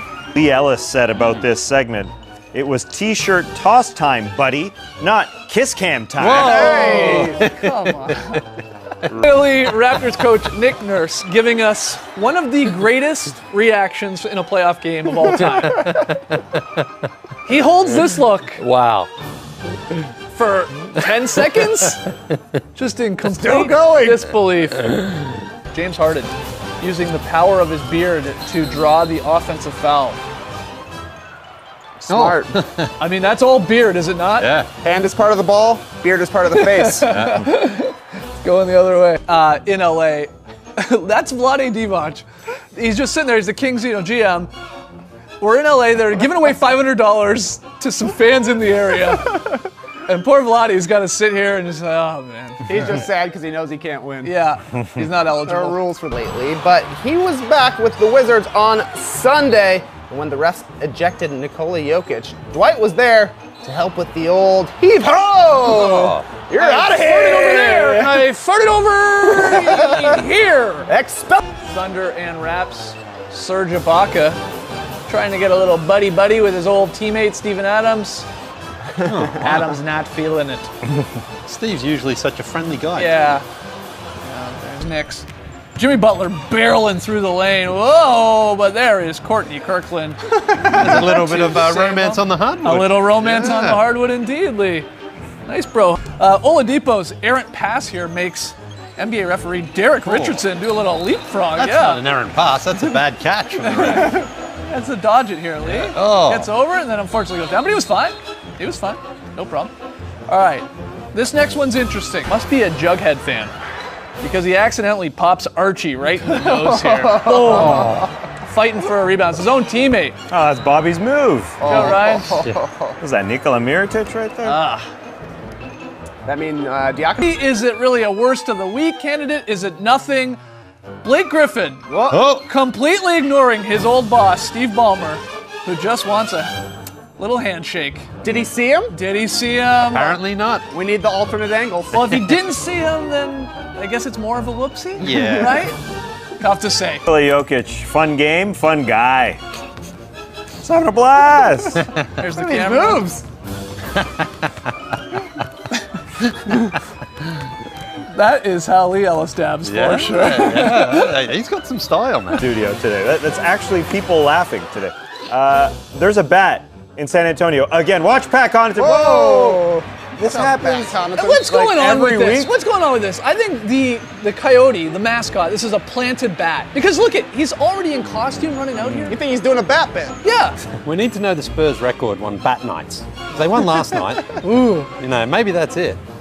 Lee Ellis said about this segment, it was t-shirt toss time, buddy, not kiss cam time. Whoa! Come on. Philly Raptors coach Nick Nurse giving us one of the greatest reactions in a playoff game of all time. he holds this look Wow. for 10 seconds, just in complete Still going. disbelief. James Harden using the power of his beard to draw the offensive foul. Smart. I mean, that's all beard, is it not? Yeah. Hand is part of the ball, beard is part of the face. Going the other way. Uh, in LA, that's Vlade Divac. He's just sitting there. He's the Kings, you know, GM. We're in LA. They're giving away $500 to some fans in the area. And poor Vladdy's got to sit here and just, say, oh man. He's just sad because he knows he can't win. Yeah, he's not There are eligible. rules for lately, but he was back with the Wizards on Sunday when the refs ejected Nikola Jokic. Dwight was there to help with the old heave ho! You're out of here! Farted over there. I farted over here. Expel! Thunder and Raps. Serge Ibaka trying to get a little buddy buddy with his old teammate Steven Adams. Adams not feeling it. Steve's usually such a friendly guy. Yeah. yeah there's Knicks. Jimmy Butler barreling through the lane. Whoa, but there is Courtney Kirkland. A little bit of uh, romance on the hardwood. A little romance on the hardwood indeed, Lee. Nice, bro. Uh, Oladipo's errant pass here makes NBA referee Derek Richardson do a little leapfrog. That's yeah. not an errant pass. That's a bad catch from the ref. That's a dodge it here, Lee. Oh. Gets over and then unfortunately goes down, but he was fine. He was fine. No problem. All right. This next one's interesting. Must be a Jughead fan because he accidentally pops Archie right in the nose here. Boom. Fighting for a rebound. It's his own teammate. Oh, that's Bobby's move. Joe Ryan. Was that Nikola Mirotic right there? Ah. That mean uh, Diakono? Is it really a worst of the week candidate? Is it nothing? Blake Griffin Oh, completely ignoring his old boss, Steve Ballmer, who just wants a little handshake. Did he see him? Did he see him? apparently not. We need the alternate angles. Well, if he didn't see him, then I guess it's more of a whoopsie. Yeah. Right? Tough to say. Nikola Jokic, fun game, fun guy. He's having a blast. There's the These camera. moves. That is how Lee Ellis dabs Yeah, for sure. yeah. He's got some style, man. studio today. That, that's actually people laughing today. Uh, there's a bat in San Antonio. Again, watch Pat Connaughton. Whoa! This happens. What's Like going on with every this? week? What's going on with this? I think the the coyote, the mascot, this is a planted bat. Because look at, he's already in costume running out here. You think he's doing a bat bit? Yeah. We need to know the Spurs record on bat nights. They won last night. Ooh. You know, maybe that's it.